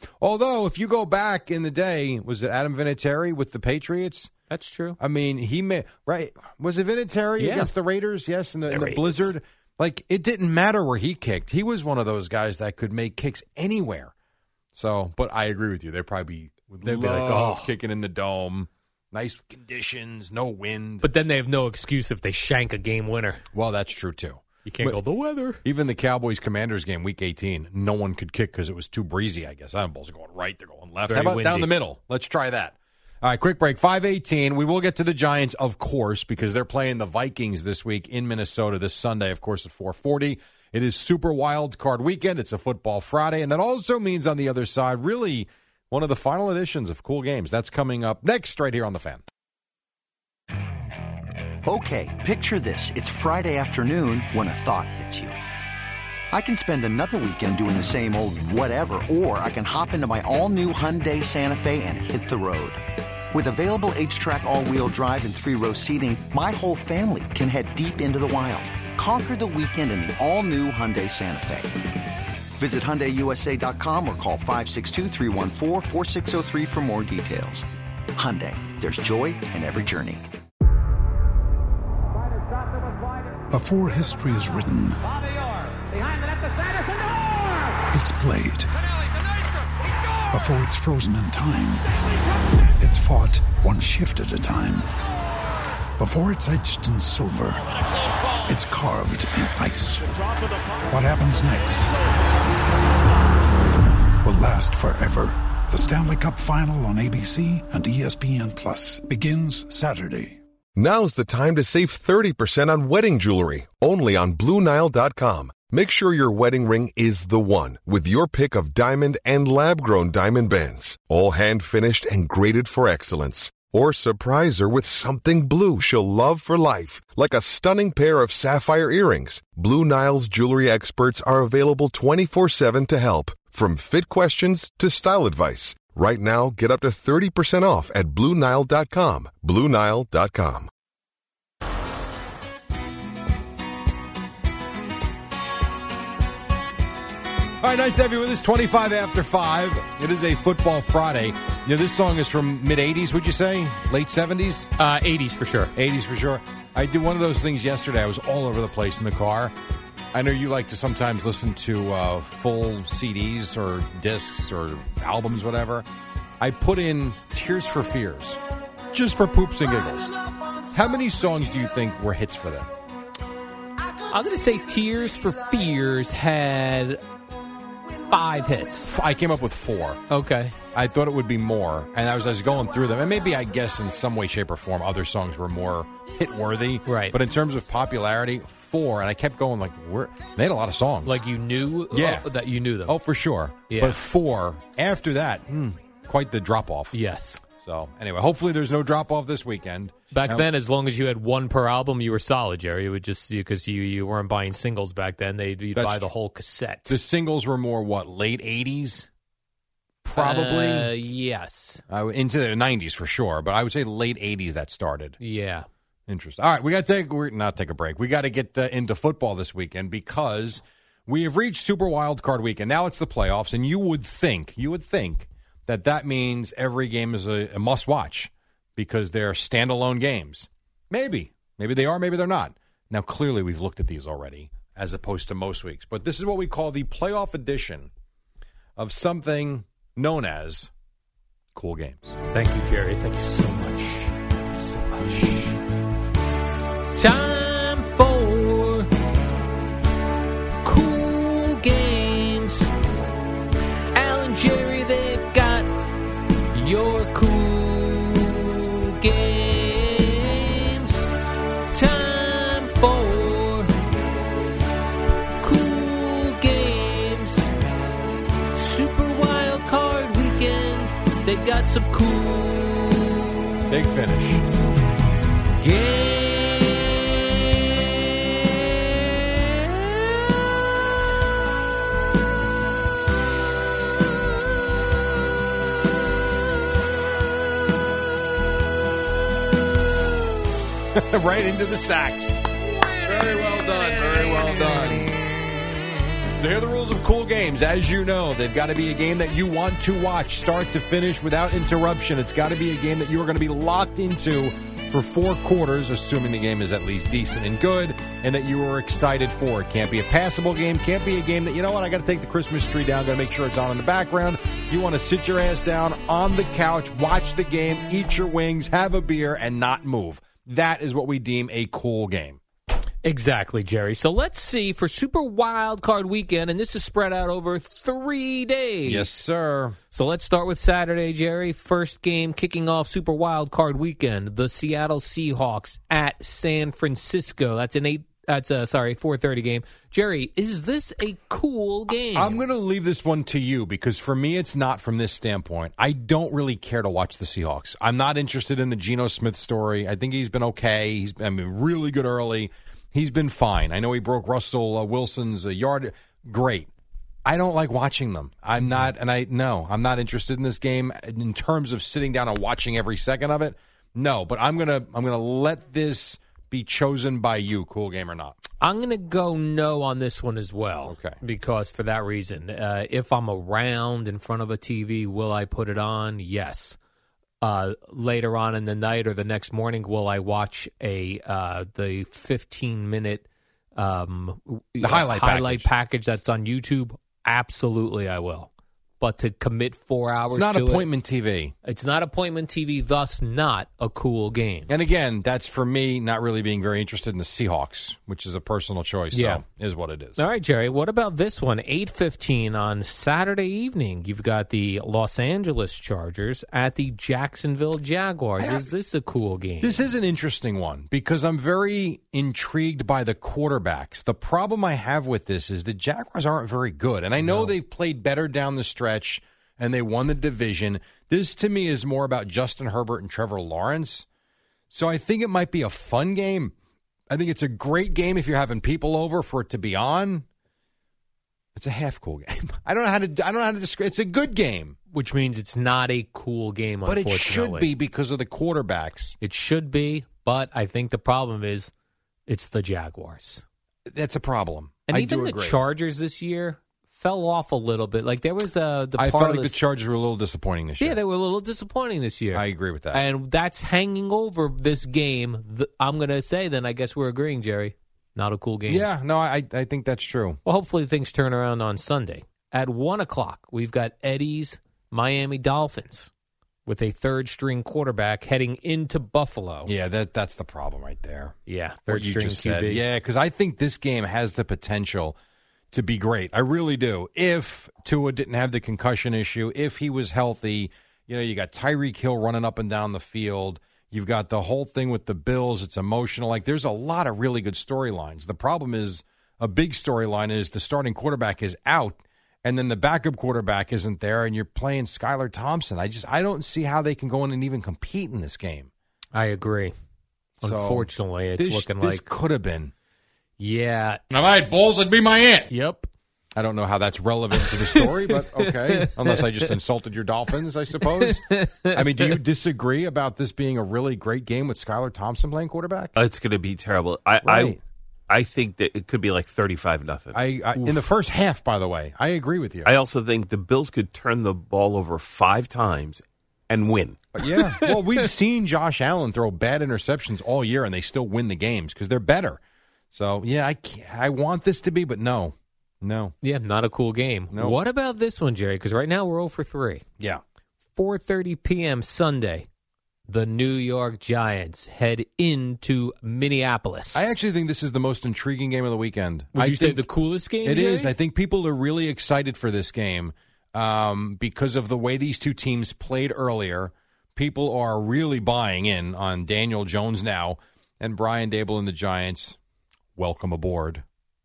Although, if you go back in the day, was it Adam Vinatieri with the Patriots? that's true. I mean, he may right. Was it Vinatieri Yeah. against the Raiders? Yes, in the, in the Raiders. blizzard. Like it didn't matter where he kicked. He was one of those guys that could make kicks anywhere. So, but I agree with you. They probably would They'd love be like, "Oh." kicking in the dome, nice conditions, no wind. But then they have no excuse if they shank a game winner. well, that's true too. You can't But- go the weather. Even the Cowboys Commanders game, Week 18, no one could kick because it was too breezy. I guess I don't balls are going right, they're going left. Very How about down windy. the middle? Let's try that. All right, quick break. Five eighteen. We will get to the Giants, of course, because they're playing the Vikings this week in Minnesota this Sunday, of course, at four forty. It is Super Wild Card Weekend. It's a Football Friday, and that also means on the other side, really one of the final editions of Cool Games. That's coming up next, right here on the Fan. Okay, picture this. It's Friday afternoon when a thought hits you. I can spend another weekend doing the same old whatever, or I can hop into my all new Hyundai Santa Fe and hit the road. With available H track, all wheel drive, and three row seating, my whole family can head deep into the wild. Conquer the weekend in the all new Hyundai Santa Fe. Visit HyundaiUSA.com or call 562-314-4603 for more details. Hyundai, there's joy in every journey. Before history is written, it's played. Before it's frozen in time, it's fought one shift at a time. Before it's etched in silver, it's carved in ice. What happens next will last forever. The Stanley Cup Final on ABC and E ESPN Plus begins Saturday. Now's the time to save 30% on wedding jewelry, only on BlueNile.com. Make sure your wedding ring is the one with your pick of diamond and lab grown diamond bands, all hand finished and graded for excellence. Or surprise her with something blue she'll love for life, like a stunning pair of sapphire earrings. Blue Nile's jewelry experts are available 24 7 to help, from fit questions to style advice. Right now, get up to 30% off at BlueNile.com. BlueNile.com. All right, nice to have you with us. 25 after 5. It is a Football Friday. You know, this song is from mid 80s, would you say? Late 70s? Uh, 80s for sure. 80s for sure. I did one of those things yesterday. I was all over the place in the car. I know you like to sometimes listen to uh, full CDs or discs or albums, whatever. I put in Tears for Fears just for poops and giggles. How many songs do you think were hits for them? I'm going to say Tears for Fears had five hits. F- I came up with four. Okay. I thought it would be more, and I was, I was going through them, and maybe I guess in some way, shape, or form, other songs were more hit worthy. Right. But in terms of popularity, four, and I kept going like, where they had a lot of songs. Like you knew Yeah. oh, that you knew them. oh, for sure. Yeah. But four after that, hmm, quite the drop off. yes. So anyway, hopefully there's no drop off this weekend. Back Now- then, as long as you had one per album, you were solid, Jerry. It would just because you, you weren't buying singles back then. They'd you'd That's buy the tr- whole cassette. The singles were more what late '80s, probably Uh, yes. I w- into the '90s for sure. But I would say late '80s that started. Yeah. Interesting. All right, we got to take we're not take a break. We got to get uh, into football this weekend because we have reached Super Wild Card Weekend. Now it's the playoffs, and you would think you would think that that means every game is a, a must watch because they're standalone games. Maybe, maybe they are, maybe they're not. Now clearly we've looked at these already, as opposed to most weeks. But this is what we call the playoff edition of something known as cool games. Thank you, Jerry. Thank you so much. So much. Time for cool games. Alan Jerry, they've got your cool games. Time for cool games. Super wild card weekend. They got some cool Big finish. right into the sacks. Very well done. Very well done. So here are the rules of cool games. As you know, they've got to be a game that you want to watch, start to finish, without interruption. It's got to be a game that you are going to be locked into for four quarters, assuming the game is at least decent and good, and that you are excited for. It can't be a passable game. Can't be a game that you know what? I got to take the Christmas tree down. Got to make sure it's on in the background. You want to sit your ass down on the couch, watch the game, eat your wings, have a beer, and not move. That is what we deem a cool game. Exactly, Jerry. So let's see for Super Wild Card Weekend, and this is spread out over three days. sir. So let's start with Saturday, Jerry. First game kicking off Super Wild Card Weekend: the Seattle Seahawks at San Francisco. That's an eight. That's a sorry, four thirty game. Jerry, is this a cool game? I'm going to leave this one to you because for me, it's not from this standpoint. I don't really care to watch the Seahawks. I'm not interested in the Geno Smith story. I think he's been okay. He's I mean, really good early. He's been fine. I know he broke Russell uh, Wilson's uh, yard. Great. I don't like watching them. I'm not, and I no, I'm not interested in this game in terms of sitting down and watching every second of it. No, but I'm gonna I'm gonna let this be chosen by you. Cool game or not? I'm going to go no on this one as well. Okay. Because for that reason, uh, if I'm around in front of a TV, will I put it on? Yes. Uh, later on in the night or the next morning, will I watch a uh, the 15 minute um, highlight highlight package. package that's on YouTube? Absolutely, I will. but to commit four hours It's not to it- appointment TV. it's not appointment TV, thus not a cool game. And again, that's for me not really being very interested in the Seahawks, which is a personal choice. Yeah. So is what it is. All right, Jerry. What about this one? Eight fifteen on Saturday evening. You've got the Los Angeles Chargers at the Jacksonville Jaguars. Is this a cool game? This is an interesting one because I'm very intrigued by the quarterbacks. The problem I have with this is the Jaguars aren't very good. And I know they've played better down the stretch and they won the division. This to me is more about Justin Herbert and Trevor Lawrence. So I think it might be a fun game. I think it's a great game if you're having people over for it to be on. It's a half cool game. I don't know how to I don't know how to describe it's a good game, which means it's not a cool game. but it should unfortunately. be because of the quarterbacks. It should be, but I think the problem is it's the Jaguars. That's a problem. And I even do the agree. Chargers this year fell off a little bit. Like there was a the I part felt of like the Chargers were a little disappointing this year. Yeah, they were a little disappointing this year. I agree with that. and that's hanging over this game. Th- I'm going to say then I guess we're agreeing, Jerry. Not a cool game. yeah, no, I I think that's true. Well, hopefully things turn around on Sunday. At 1 o'clock, we've got Eddie's Miami Dolphins with a third string quarterback heading into Buffalo. Yeah, that that's the problem right there. Yeah, What third you string just said. QB. Yeah, because I think this game has the potential to be great. I really do. If Tua didn't have the concussion issue, if he was healthy, you know, you got Tyreek Hill running up and down the field. You've got the whole thing with the Bills. It's emotional. Like there's a lot of really good storylines. The problem is a big storyline is the starting quarterback is out. And then the backup quarterback isn't there, and you're playing Skylar Thompson. I just I don't see how they can go in and even compete in this game. I agree. So, Unfortunately, it's this, looking this like could have been yeah, all right, Bulls would be my aunt. yep. I don't know how that's relevant to the story, but okay. Unless I just insulted your Dolphins, I suppose. I mean, do you disagree about this being a really great game with Skylar Thompson playing quarterback? It's going to be terrible. I, Right. I I think that it could be like thirty-five nothing. I, I, I in the first half, by the way, I agree with you. also think the Bills could turn the ball over five times and win. yeah. Well, we've seen Josh Allen throw bad interceptions all year, and they still win the games because they're better. So yeah, I can't, I want this to be, but no, no, Yeah, not a cool game. No. What about this one, Jerry? Because right now we're 0 for 3. yeah. 4.30 p.m. Sunday, the New York Giants head into Minneapolis. I actually think this is the most intriguing game of the weekend. Would I you say think- the coolest game, It Jerry? is. I think people are really excited for this game um, because of the way these two teams played earlier. People are really buying in on Daniel Jones now and Brian Dable and the Giants. Welcome aboard.